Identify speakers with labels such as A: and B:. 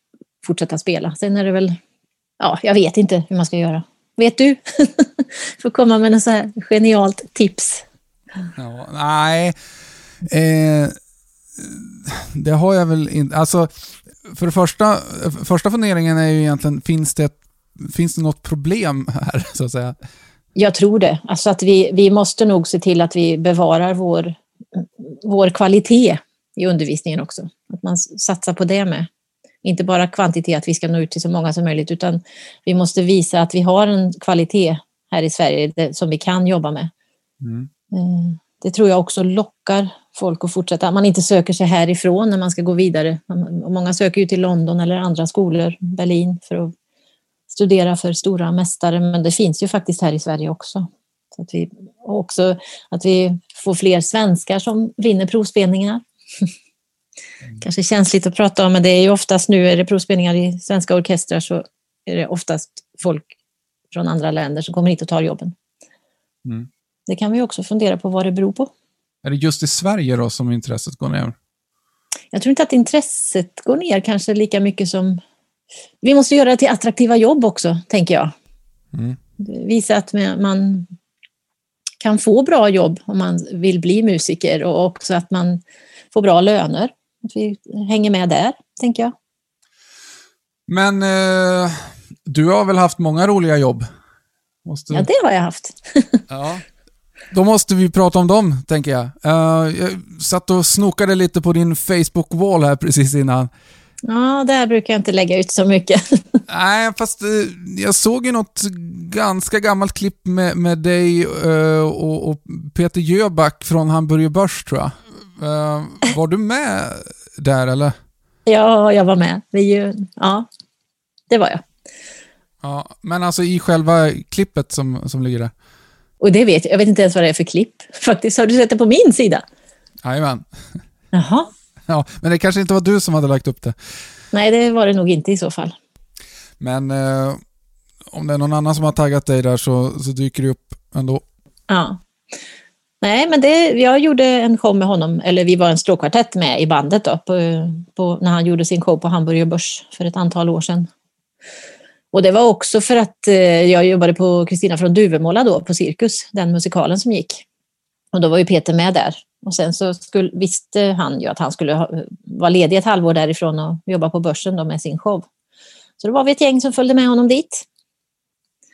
A: fortsätta spela. Sen är det väl, ja, jag vet inte hur man ska göra. Vet du? Får komma med något så här genialt tips.
B: Ja, nej, eh, det har jag väl inte. Alltså, för det första, första funderingen är ju egentligen, finns det, finns det något problem här, så att säga?
A: Jag tror det. Alltså att vi, vi måste nog se till att vi bevarar vår, vår kvalitet i undervisningen också. Att man satsar på det med. Inte bara kvantitet, att vi ska nå ut till så många som möjligt, utan vi måste visa att vi har en kvalitet här i Sverige som vi kan jobba med. Mm. Eh, det tror jag också lockar folk att fortsätta. Man inte söker sig härifrån när man ska gå vidare. Många söker ju till London eller andra skolor, Berlin, för att studera för stora mästare, men det finns ju faktiskt här i Sverige också. Så att vi, också att vi får fler svenskar som vinner provspelningar. Mm. Kanske känsligt att prata om, men det är ju oftast nu är det provspelningar i svenska orkestrar så är det oftast folk från andra länder som kommer hit och tar jobben. Mm. Det kan vi också fundera på vad det beror på.
B: Är det just i Sverige då som intresset går ner?
A: Jag tror inte att intresset går ner kanske lika mycket som... Vi måste göra det till attraktiva jobb också, tänker jag. Mm. Visa att man kan få bra jobb om man vill bli musiker och också att man får bra löner. Att vi hänger med där, tänker jag.
B: Men eh, du har väl haft många roliga jobb?
A: Måste... Ja, det har jag haft.
B: ja. Då måste vi prata om dem, tänker jag. Uh, jag satt och snokade lite på din Facebook-wall här precis innan.
A: Ja, där brukar jag inte lägga ut så mycket.
B: Nej, fast uh, jag såg ju något ganska gammalt klipp med, med dig uh, och, och, Peter Jöback från Hamburger Börs, tror jag. Var du med där, eller?
A: Ja, jag var med. Vi, ja, det var jag.
B: Ja, men alltså i själva klippet som, som ligger där?
A: Och det vet jag. Jag vet inte ens vad det är för klipp. Faktiskt, har du sett det på min sida?
B: Jajamän.
A: Jaha.
B: Ja, men det kanske inte var du som hade lagt upp det.
A: Nej, det var det nog inte i så fall.
B: Men eh, om det är någon annan som har taggat dig där så, så dyker det upp ändå.
A: Ja. Nej, men det, jag gjorde en show med honom, eller vi var en stråkkvartett med i bandet då, på, på, när han gjorde sin show på Hamburger Börs för ett antal år sedan. Och det var också för att eh, jag jobbade på Kristina från Duvemåla då, på Cirkus, den musikalen som gick. Och då var ju Peter med där. Och sen så skulle, visste han ju att han skulle ha, vara ledig ett halvår därifrån och jobba på börsen då med sin show. Så då var vi ett gäng som följde med honom dit.